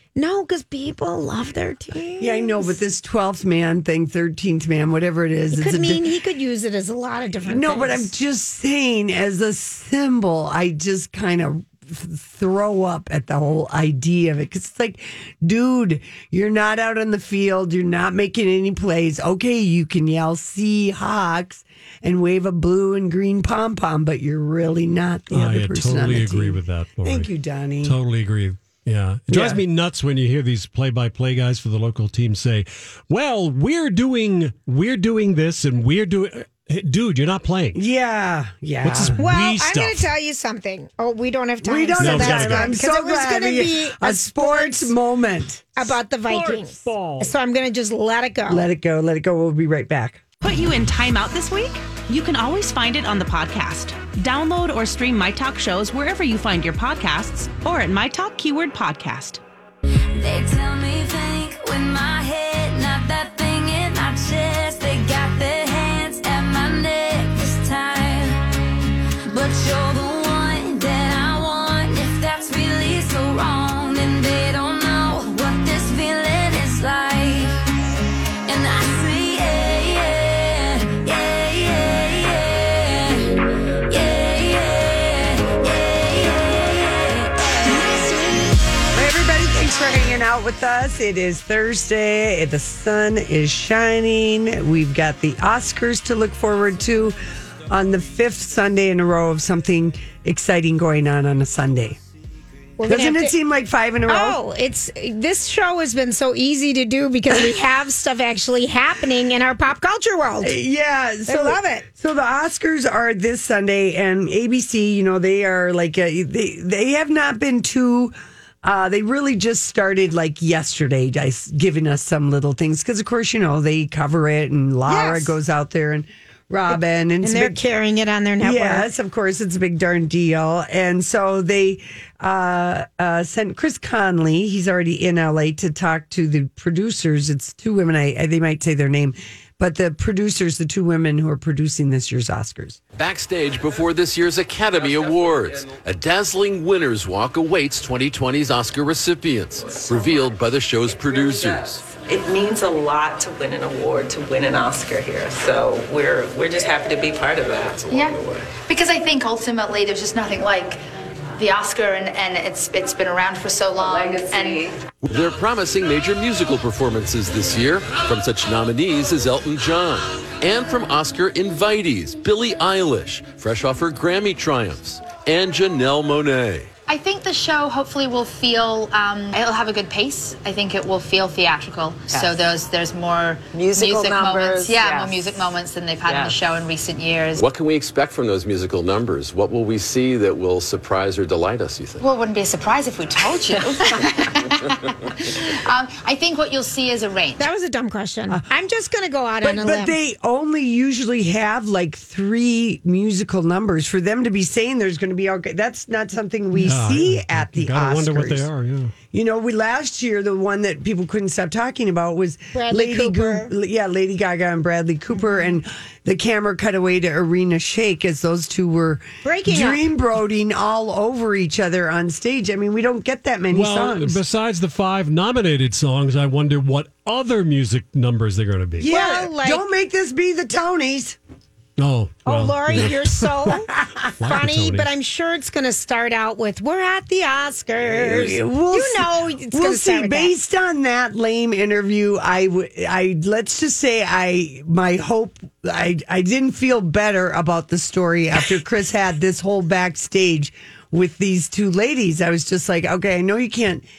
No, because people love their team. Yeah, I know, but this 12th man thing, 13th man, whatever it is, Could a di- mean he could use it as a lot of different no, but I'm things. just saying, as a symbol, I just kind of throw up at the whole idea of it because it's like, dude, you're not out on the field, you're not making any plays. Okay, you can yell Seahawks and wave a blue and green pom pom, but you're really not the I other person. on totally the agree team. with that. Lori. Thank you, Donnie. Totally agree. Yeah. It drives Yeah. me nuts when you hear these play-by-play guys for the local team say, "Well, we're doing we're doing this and we're doing Hey, dude, you're not playing. Yeah, yeah. What's this Well, wee I'm stuff? going to tell you something. Oh, we don't have time. we don't so have No, we that's gotta time. go. good, I'm 'cause so it was glad going to we- be a sports moment. about the Vikings. So I'm going to just let it go. Let it go. Let it go. We'll be right back. Put you in timeout this week? You can always find it on the podcast. Download or stream My Talk shows wherever you find your podcasts or at My Talk Keyword Podcast. They tell me think with my head, not that thing in my chest. They got their hands at my neck this time. But you're the one that I want. If that's really so wrong, then they don't know what this feeling is like. And I say, yeah, yeah, yeah, yeah, yeah. Yeah, yeah, yeah, yeah, yeah. Hey, everybody, thanks for hanging out with us. It is Thursday. The sun is shining. We've got the Oscars to look forward to on the fifth Sunday in a row of something exciting going on on a Sunday. We're gonna Doesn't have it to- seem like five in a row? Oh, it's this show has been so easy to do because we have stuff actually happening in our pop culture world. Uh, Yeah, so love it. So the Oscars are this Sunday, and ABC, you know, they are like uh they they have not been too. Uh, they really just started like yesterday, just giving us some little things because, of course, you know they cover it, and Laura Yes. goes out there, and Robin, and, And it's a they're big- carrying it on their network. Yes, of course, it's a big darn deal. And so they uh, uh, sent Chris Conley. He's already in LA to talk to the producers. It's two women. I, I they might say their name, but the producers, the two women who are producing this year's Oscars. Backstage before this year's Academy Awards, a dazzling winner's walk awaits 2020's Oscar recipients, revealed by the show's producers. It means a lot to win an award, to win an Oscar here. So we're we're just happy to be part of that. Yeah, because I think ultimately there's just nothing like the Oscar, and, and it's it's been around for so long. And They're promising major musical performances this year from such nominees as Elton John and from Oscar invitees Billie Eilish, fresh off her Grammy triumphs, and Janelle Monet. I think the show hopefully will feel um, it'll have a good pace. I think it will feel theatrical. So there's there's more Musical music numbers, moments. Yeah, yes. more music moments than they've had in the Yes. show in recent years. What can we expect from those musical numbers? What will we see that will surprise or delight us, you think? Well, it wouldn't be a surprise if we told you. um, I think what you'll see is a range. That was a dumb question. I'm just going to go out Uh, But, on a but limb. they only usually have like three musical numbers for them to be saying there's going to be okay. That's not something we Yeah, see yeah. at the You gotta Oscars. wonder what they are. Yeah. You know, we last year the one that people couldn't stop talking about was Bradley Lady Cooper. Goo- yeah, Lady Gaga and Bradley Cooper, and the camera cut away to Arena Shake as those two were Breaking up. dream broding all over each other on stage. I mean, we don't get that many well, songs. besides the five nominated songs, I wonder what other music numbers they're going to be. yeah, Well, like- don't make this be the Tonys. Oh, Oh, well, Lori, yeah. you're so Like the funny, Tonys. but I'm sure it's going to start out with "We're at the Oscars." We'll you see- know, it's we'll gonna start see. with that. Based on that lame interview, I would, I let's just say, I my hope, I I didn't feel better about the story after Chris had this whole backstage with these two ladies. I was just like, okay, I know you can't